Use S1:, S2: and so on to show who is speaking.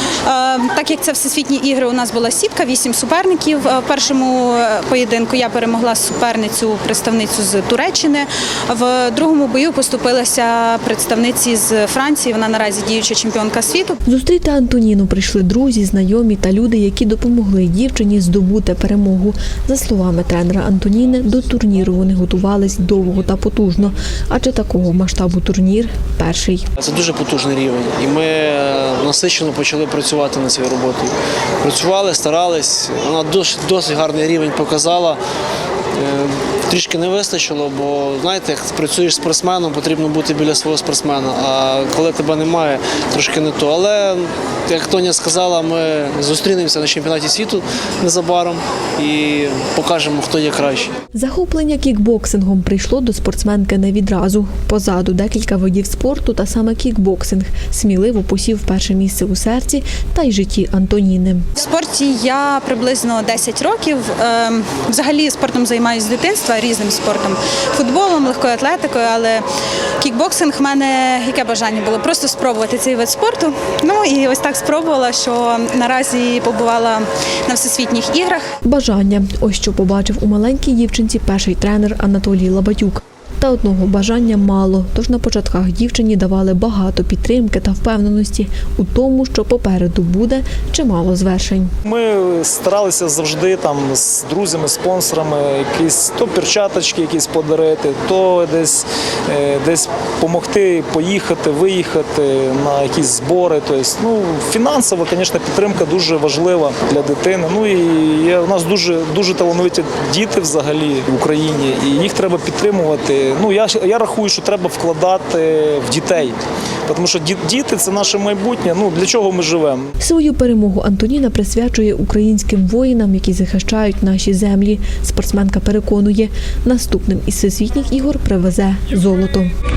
S1: Е, Так як це всесвітні ігри, у нас була сітка, вісім суперників. Е, В першому е, поєдинку я перемогла суперницю, представницю з Туреччини. В другому бою поступилася представниці з Франції. Вона наразі діюча чемпіонка світу.
S2: Зустріти Антоніну прийшли друзі, знайомі та люди, які допомогли дівчині здобути перемогу. За словами тренера Антоніни, до турніру вони готувались довго та потужно, адже такого масштабу турнір перший.
S3: Це дуже потужний рівень, і ми насичено почали працювати над цією роботою. Працювали, старались. Вона досить, досить гарний рівень показала. Трішки не вистачило, бо знаєте, як працюєш спортсменом, потрібно бути біля свого спортсмена. А коли тебе немає, трошки не то. Але як Тоня сказала, ми зустрінемося на чемпіонаті світу незабаром і покажемо, хто є кращий.
S2: Захоплення кікбоксингом прийшло до спортсменки не відразу. Позаду декілька видів спорту та саме кікбоксинг сміливо посів перше місце у серці та й житті Антоніни.
S1: В спорті я приблизно 10 років. Ем, Взагалі спортом займаюся з дитинства, різним спортом, футболом, легкою атлетикою, але кікбоксинг в мене яке бажання було просто спробувати цей вид спорту. Ну і ось так спробувала, що наразі побувала на всесвітніх іграх.
S2: Бажання ось що побачив у маленькій дівчинці перший тренер Анатолій Лабатюк. Та одного бажання мало, тож на початках дівчині давали багато підтримки та впевненості у тому, що попереду буде чимало звершень.
S4: Ми старалися завжди там з друзями, спонсорами якісь то перчаточки якісь подарити, то десь е, десь допомогти поїхати, виїхати на якісь збори. Тобто, ну фінансова, звісно, підтримка дуже важлива для дитини. Ну і у нас дуже дуже талановиті діти взагалі в Україні, і їх треба підтримувати. Ну я я рахую, що треба вкладати в дітей, тому що ді- діти це наше майбутнє. Ну для чого ми живемо?
S2: Свою перемогу Антоніна присвячує українським воїнам, які захищають наші землі. Спортсменка переконує, наступним із всесвітніх ігор привезе золото.